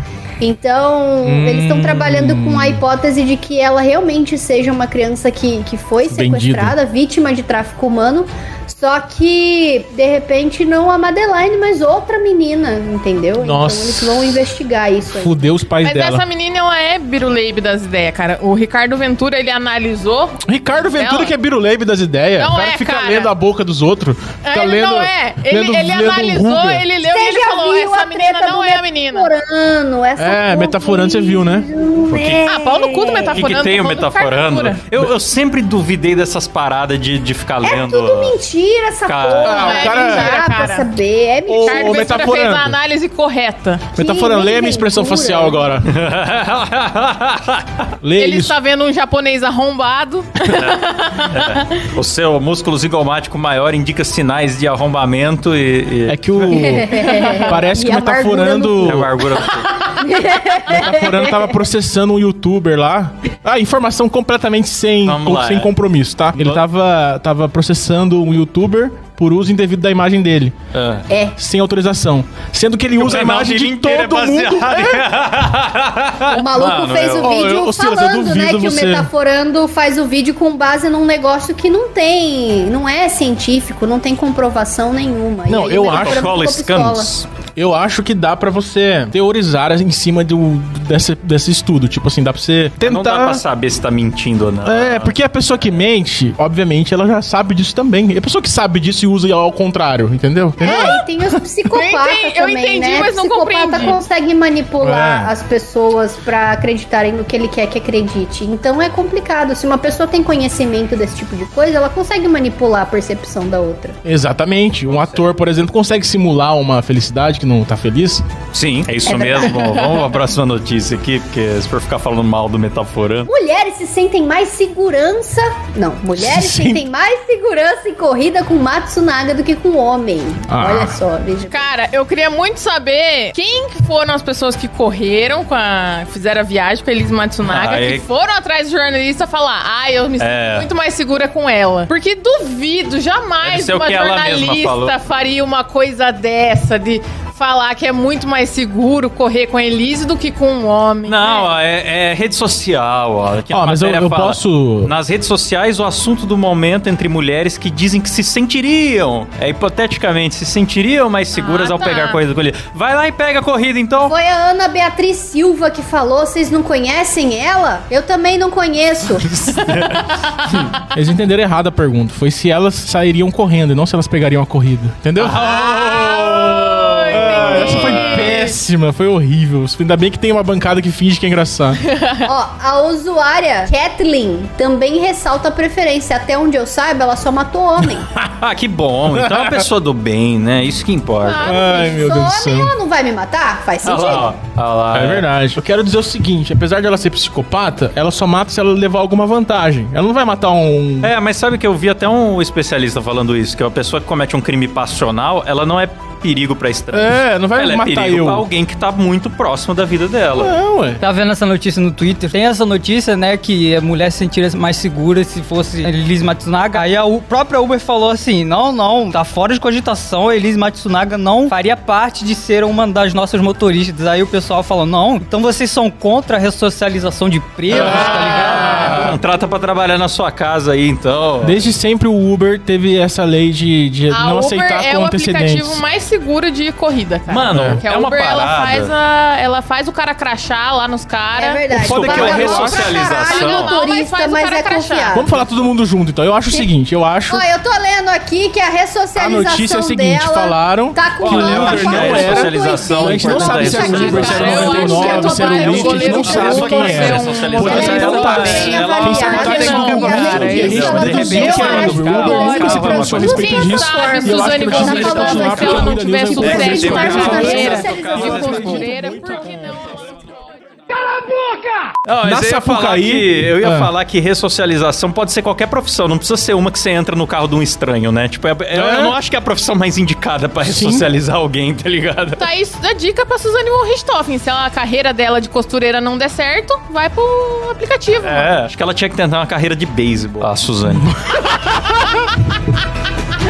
Então, eles estão trabalhando com Hum. a hipótese de que ela realmente seja uma criança que, que foi Vendido. sequestrada, vítima de tráfico humano. Só que, de repente, não a Madeline, mas outra menina, entendeu? Nossa. Então, eles vão investigar isso aí. Fudeu os pais Mas dela. essa menina, ela é biruleibe das ideias, cara. O Ricardo Ventura, ele analisou. Ricardo Ventura Ela- que é biruleibe das ideias. Não o cara é, fica cara. lendo a boca dos outros. Fica ele Tá lendo, não é. Ele, lendo- ele lendo um analisou, Google. ele leu e ele falou, essa menina não é a menina. Metaforando, essa É, metaforando você viu, né? Ah, pau no cu do O que, metaforando. que tem o tô falando do Ricardo metaforando? né? Ventura. Eu, eu sempre duvidei dessas paradas de, de ficar É lendo. tudo mentira essa Cara, ah, o porra. cara- Não dá pra cara. saber. É Ô, Ricardo ô, mentira. Ventura fez metaforando. a análise correta. Metaforando, Que leia a minha expressão aventura. facial agora. Leia ele isso. está vendo um japonês arrombado. o seu músculo zigomático maior indica sinais de arrombamento e. e... É que o. Parece que E o amargura metaforando. É amargura do cu. Metaforando tava processando um youtuber lá. Ah, informação completamente sem, Vamos com- lá. é. sem compromisso, tá? Ele Vamos- tava, tava processando um youtuber por uso indevido da imagem dele, Ah. É. sem autorização. Sendo que ele usa a canal imagem dele de inteiro é todo mundo. baseado em- O maluco Mano, fez Ah, eu- o vídeo Ô, eu- Silas, eu falando, né, duvido que você- o metaforando faz o vídeo com base num negócio que não tem, não é científico, não tem comprovação nenhuma. E Não, aí eu o Metaforando acho- ficou Cola pistola. Scans. Eu acho que dá pra você teorizar em cima do, desse, desse estudo. Tipo assim, dá pra você tentar. Não né? dá pra saber se tá mentindo ou não. É, porque a pessoa que mente, obviamente, ela já sabe disso também. E a pessoa que sabe disso e usa ao contrário, entendeu? É, e tem os psicopatas Eu entendi- eu também, entendi, né? mas não Psicopata compreendi. consegue manipular É. as pessoas pra acreditarem no que ele quer que acredite. Então é complicado. Se uma pessoa tem conhecimento desse tipo de coisa, ela consegue manipular a percepção da outra. Exatamente. Um ator, por exemplo, consegue simular uma felicidade que não tá feliz. Sim, é isso mesmo. Vamos pra próxima notícia aqui, porque se for ficar falando mal do metaforando. Mulheres se sentem mais segurança. Não, mulheres Se sentem mais segurança em corrida com Matsunaga do que com homem. Ah. Olha só, veja. Cara, eu queria muito saber quem que foram as pessoas que correram com a. fizeram a viagem com a Elis Matsunaga, Ah, que é- foram atrás do jornalista falar, ah, eu me sinto É. muito mais segura com ela. Porque duvido, Deve jamais ser o uma que ela mesma falou. jornalista faria uma coisa dessa de falar que é muito mais seguro correr com a Elise do que com um homem. Não, né? ó, é, é rede social. Ó, que a Ó, mas eu, matéria eu fala. posso. Nas redes sociais, o assunto do momento entre mulheres que dizem que se sentiriam, é hipoteticamente, se sentiriam mais seguras Ah, ao tá. pegar corrida com ele. Vai lá e pega a corrida, então. Foi a Ana Beatriz Silva que falou, vocês não conhecem ela? Eu também não conheço. Eles entenderam errado a pergunta. Foi se elas sairiam correndo e não se elas pegariam a corrida. Entendeu? Ah, Ah, entendi. Essa foi péssima, foi horrível. Ainda bem que tem uma bancada que finge que é engraçado. Ó, a usuária Kathleen também ressalta a preferência. Até onde eu saiba, ela só matou homem. ah, que bom. Então é uma pessoa do bem, né? Isso que importa. Ah. Ai, meu sou Deus do homem, céu. ela não vai me matar? Faz Olha sentido. lá, ó. Olha lá. É verdade. Eu quero dizer o seguinte: apesar de ela ser psicopata, ela só mata se ela levar alguma vantagem. Ela não vai matar um. É, mas sabe que eu vi até um especialista falando isso, que a pessoa que comete um crime passional, ela não é perigo pra estranhos. É, não vai ela é matar perigo pra eu. alguém que tá muito próximo da vida dela. Não, ué. Tava Tá vendo essa notícia no Twitter. Tem essa notícia, né, que a mulher se sentiria mais segura se fosse a Elise Matsunaga. Aí a U- própria Uber falou assim: não, não, tá fora de cogitação. A Elise Matsunaga não faria parte de ser uma das nossas motoristas. Aí o pessoal falou: não, então vocês são contra a ressocialização de presos, tá ligado? É. Contrata pra trabalhar na sua casa aí, então. Desde sempre o Uber teve essa lei de, de A não Uber aceitar é com o aplicativo antecedentes. mais seguro de corrida, cara. Mano, Porque a é uma Uber, ela parada. faz, a- ela faz o cara crachar lá nos caras. É verdade. foda Paga que é uma mal pra ressocialização. caralho, Paga mal, mas motorista, faz o mas cara é crachar. confiável. Vamos falar todo mundo junto, então. Eu acho o seguinte: eu acho. Ó, é eu tô lendo aqui que a ressocialização A notícia é o seguinte, dela falaram tá com que nota Uber pra não caralho, era. Ressocialização, A gente não sabe se é Isso aqui, Uber, se é cara, eu acho que 99, eu se é Link, trabalho, a gente goleiro não sabe do quem Uber, é. um Socialização. Potencial motorista tá. bem Ela avaliado. pensa muito Cara, em não, desenvolver. cara, E a gente isso tá é deduzindo horrível. que é Uber. Eu O Uber acho nunca se que- tá pronunciou a respeito Quem disso. sabe, E eu acho Suzane que precisa Gonzalez, continuar se porque ela a não Vida tiver News é um programa sucesso de na informação. carreira Socialização. de costureira, por que não? Não, mas Na eu ia falar Sapucaí- que- Eu ia Ah. falar que ressocialização pode ser qualquer profissão, não precisa ser uma que você entra no carro de um estranho, né? Tipo, é- é- eu, É. não acho que é a profissão mais indicada pra Sim. ressocializar alguém, tá ligado? Tá isso da dica pra Suzane von Richthofen. Se a carreira dela de costureira não der certo, vai pro aplicativo. É, acho que ela tinha que tentar uma carreira de beisebol. A Ah, Suzane.